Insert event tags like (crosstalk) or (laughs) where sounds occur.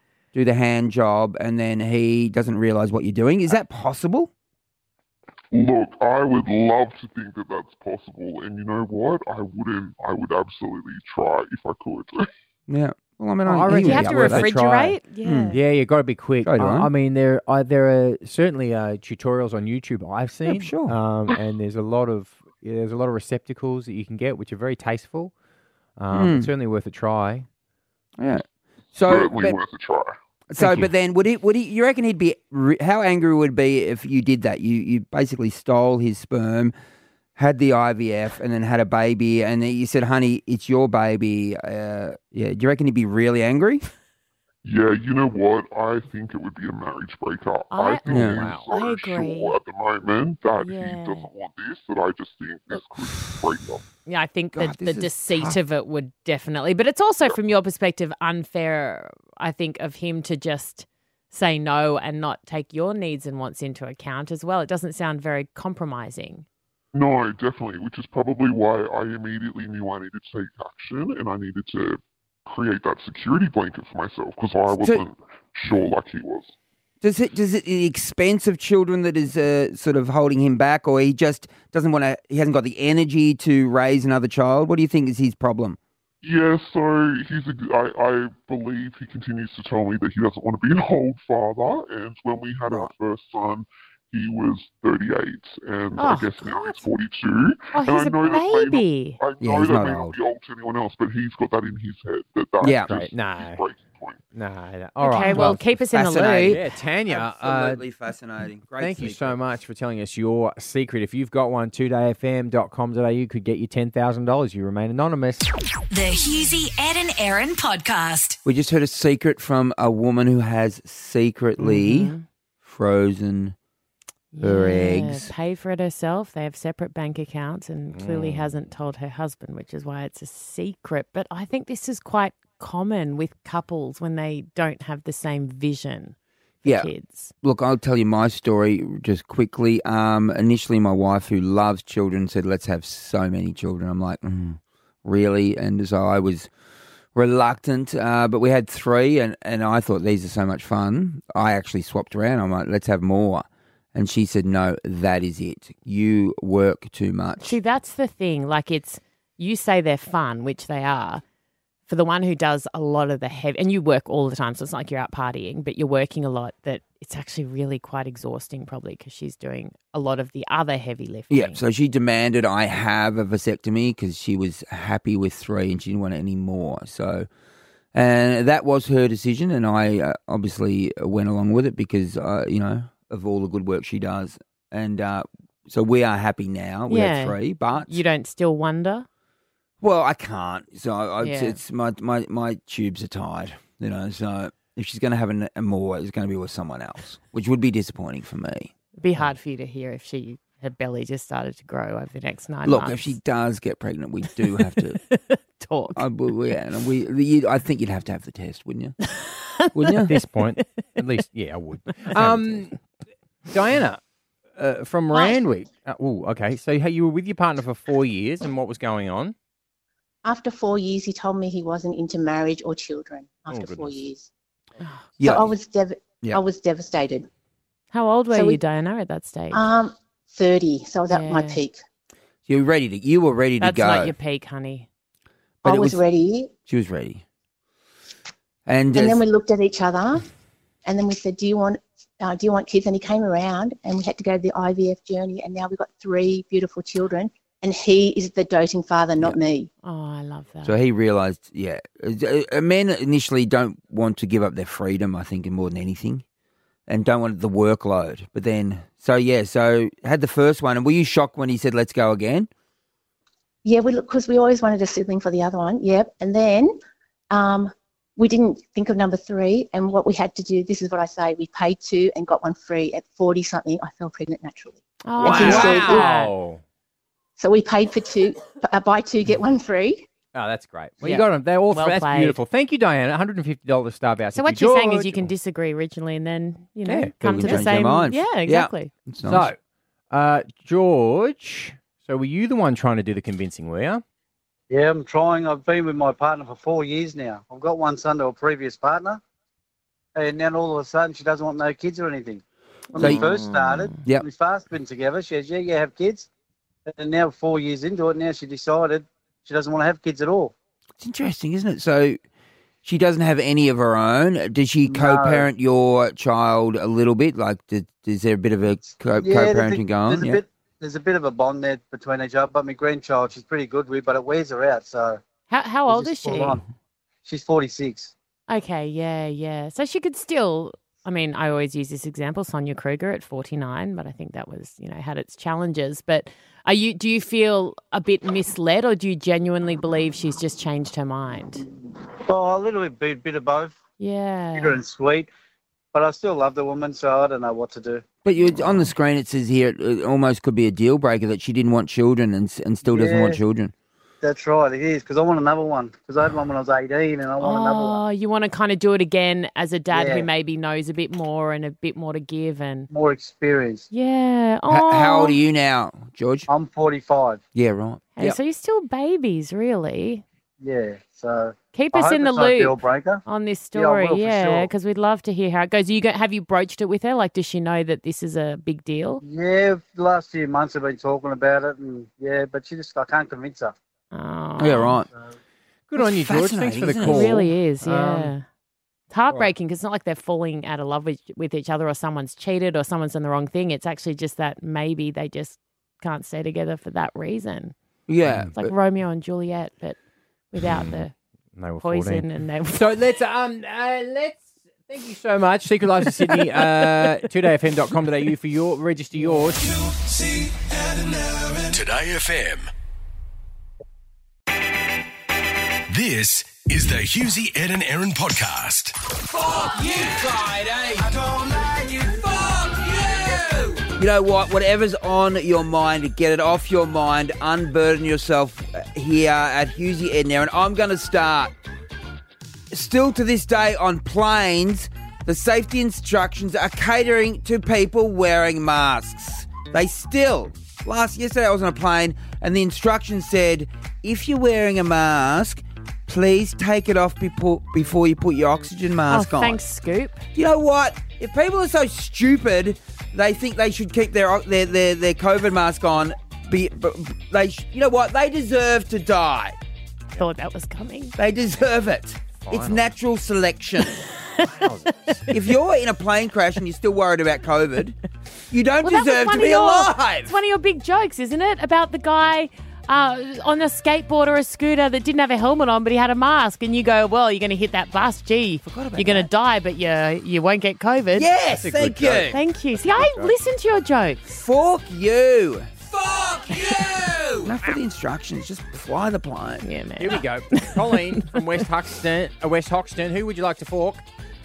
do the hand job, and then he doesn't realize what you're doing. Is that possible? Look, I would love to think that that's possible, and you know what? I wouldn't. I would absolutely try if I could. Yeah. Well, I mean, Oh, I, I reckon reckon you have to refrigerate? Hmm. Yeah. Hmm. Yeah, you got to be quick. Go to I, it. I mean, there are there are certainly uh, tutorials on YouTube I've seen. sure. Um, and there's a lot of yeah, there's a lot of receptacles that you can get, which are very tasteful. Um, Hmm. it's Certainly worth a try. Yeah. So, certainly but- worth a try. So, but then would he? Would he? You reckon he'd be? re- How angry would he be if you did that? You you basically stole his sperm, had the IVF, and then had a baby, and then you said, "Honey, it's your baby." Uh, yeah. Do you reckon he'd be really angry? Yeah, you know what? I think it would be a marriage breakup. I, I- think Yeah. he's Wow. so I agree. sure at the moment that he Yeah. doesn't want this that I just think this could break up. Yeah, I think God, that the this is deceit tough. of it would definitely, but it's also from your perspective unfair, I think, of him to just say no and not take your needs and wants into account as well. It doesn't sound very compromising. No, definitely, which is probably why I immediately knew I needed to take action and I needed to create that security blanket for myself because I wasn't sure like he was. Does it? Does it the expense of children that is uh, sort of holding him back, or he just doesn't want to? He hasn't got the energy to raise another child. What do you think is his problem? Yeah, so he's. ex- I, I believe he continues to tell me that he doesn't want to be an old father. And when we had our first son, he was 38, and I Oh, guess now he's 42. Oh, Mm-hmm. and he's I a know that may baby. not, I Yeah, know he's that not may not be old to anyone else, but he's got that in his head that that's Yeah. just Great. No. No, no. All right. Okay, well, keep us in the fascinating. loop. Yeah, Tanya. Uh, Absolutely fascinating. Great Thank you so much for telling us your secret. If you've got one, todayfm.com.au could get you $10,000. You remain anonymous. The Husey, Ed and Aaron podcast. We just heard a secret from a woman who has secretly frozen her eggs. Mm-hmm. Yeah, pay for it herself. They have separate bank accounts and clearly Mm. hasn't told her husband, which is why it's a secret. But I think this is quite common with couples when they don't have the same vision. Yeah. Kids. Look, I'll tell you my story just quickly. Um, initially, my wife, who loves children, said, "Let's have so many children." I'm like, mm, really? And so I was reluctant, uh, but we had three, and and I thought these are so much fun. I actually swapped around. I'm like, let's have more. And she said, "No, that is it. You work too much." See, that's the thing. Like, it's you say they're fun, which they are. For the one who does a lot of the heavy, and you work all the time, so it's not like you're out partying, but you're working a lot. That it's actually really quite exhausting, probably, because she's doing a lot of the other heavy lifting. Yeah, so she demanded I have a vasectomy because she was happy with three and she didn't want any more. So, and that was her decision, and I uh, obviously went along with it because, uh, you know, of all the good work she does. And uh, so we are happy now. We have three, but you don't still wonder. well, I can't. So I, I- Yeah. it's my, my my tubes are tied, you know. So if she's going to have an, a more, it's going to be with someone else, which would be disappointing for me. It'd be hard for you to hear if she her belly just started to grow over the next nine Look, months. if she does get pregnant, we do have to (laughs) talk. I, we, yeah, and we, you, I think you'd have to have the test, wouldn't (laughs) you? Wouldn't you? At this (laughs) point, at least, yeah, I would. Um, Diana uh, from Randwick. Uh, oh, okay. So hey, you were with your partner for four years, and what was going on? After four years, he told me he wasn't into marriage or children. Oh, After four goodness. (sighs) years, Yeah. so I was dev- Yeah. I was devastated. How old were So you, we- Diana, at that stage? Um, thirty. So I was at my Yeah. peak. You're ready to. You were ready That's to go. not your peak, honey. but I it was, ready, She was ready. And, and then uh, we looked at each other, and then we said, "Do you want uh, do you want kids?" And he came around, and we had to go to the IVF journey, and now we've got three beautiful children, and he is the doting father, not me. Oh, I love that. so he realised. Yeah, Uh, uh, men initially don't want to give up their freedom. I think, more than anything, and don't want the workload. But then, so yeah, so had the first one, and were you shocked when he said, "Let's go again"? Yeah, we because we always wanted a sibling for the other one. Yep. And then um, we didn't think of number three. And what we had to do, this is what I say, we paid two and got one free at 40 something. I fell pregnant naturally. Oh, Wow. I love Wow. that. So we paid for two, uh, buy two, get one free. Oh, that's great. Well, you Yeah. got them. They're all Well that's played. beautiful. Thank you, Diana. One hundred and fifty dollars star voucher. So for what you're saying is George. you can disagree originally and then, you know, Yeah. come to People the change their same. minds. Yeah, exactly. So, uh, George, so were you the one trying to do the convincing? Were you? Yeah, I'm trying. I've been with my partner for four years now. I've got one son to a previous partner, and then all of a sudden she doesn't want no kids or anything. When So we you- first started, Mm. Yep. when we first been together, she says, "Yeah, yeah, have kids," and now four years into it, now she decided she doesn't want to have kids at all. It's interesting, isn't it? So she doesn't have any of her own. Does she co-parent your child a little bit? Like, does, is there a bit of a co- Yeah, there's a- co-parenting going? There's, a bit, there's a bit of a bond there between each other. But my grandchild, she's pretty good with, but it wears her out. So How, how it's old just is she? full on. She's 46. Okay, yeah, yeah. So she could still. I mean, I always use this example, Sonia Kruger at 49, but I think that was, you know, had its challenges. But are you do you feel a bit misled or do you genuinely believe she's just changed her mind? Well, a little bit, bit, bit of both, bitter Yeah. and sweet. But I still love the woman, so I don't know what to do. But you on the screen it says here it, it almost could be a deal breaker that she didn't want children and s- and still doesn't want Yeah. children. That's right, it is, because I want another one. Because I had one when I was 18, and I want another one. Oh, you want to kind of do it again as a dad Yeah. who maybe knows a bit more and a bit more to give and More experience. Yeah. Oh. H- how old are you now, George? I'm 45. Yeah, right. Hey, Yeah. Oh, So you're still babies, really. Yeah, so. Keep I us hope in the it's not a loop deal breaker. on this Yeah, I will, story. for Yeah, sure. because we'd love to hear how it goes. Are you go- have you broached it with her? Like, does she know that this is a big deal? Yeah, the last few months I've been talking about it, and yeah, but she just, I can't convince her. Oh. Yeah, right. Good on you, George. Thanks for the It call. really is. Um, Yeah. it's heartbreaking because it's not like they're falling out of love with, with each other or someone's cheated or someone's done the wrong thing. It's actually just that maybe they just can't stay together for that reason. Yeah, It's like but- Romeo and Juliet, but without the They were 14. poison and they So let's um uh, let's thank you so much. Secret Lives of Sydney, (laughs) uh, todayfm.com.au for your register yours. Today FM. This is the Husey, Ed and Aaron podcast. Fuck you, Friday. I don't like you. Fuck you. You know what? Whatever's on your mind, get it off your mind. Unburden yourself uh, here at Husey Ed now. And I'm going to start. Still to this day on planes, the safety instructions are catering to people wearing masks. They still. Last yesterday I was on a plane and the instructions said, if you're wearing a mask, please take it off before before you put your oxygen Oh, mask on. thanks, Scoop. You know what? If people are so stupid, they think they should keep their their their, their COVID mask on. Be, but they, sh- you know what? They deserve to die. Thought that was coming. They deserve it. It's Finally. natural (laughs) selection. if you're in a plane crash and you're still worried about COVID, you don't Well, that was deserve one to of be your- alive. It's one of your big jokes, isn't it? About the guy uh, on a skateboard or a scooter that didn't have a helmet on, but he had a mask, and you go, "Well, you're going to hit that bus. Gee, you're going to die, but you you won't get COVID." Yes, That's a good thank you. joke. thank you. See, I listen to your jokes. Fuck you. Fuck you. Enough of the instructions. Just fly the plane. Yeah, man. Here we go. Colleen (laughs) from West Hoxton, uh, West Hoxton. Who would you like to fork?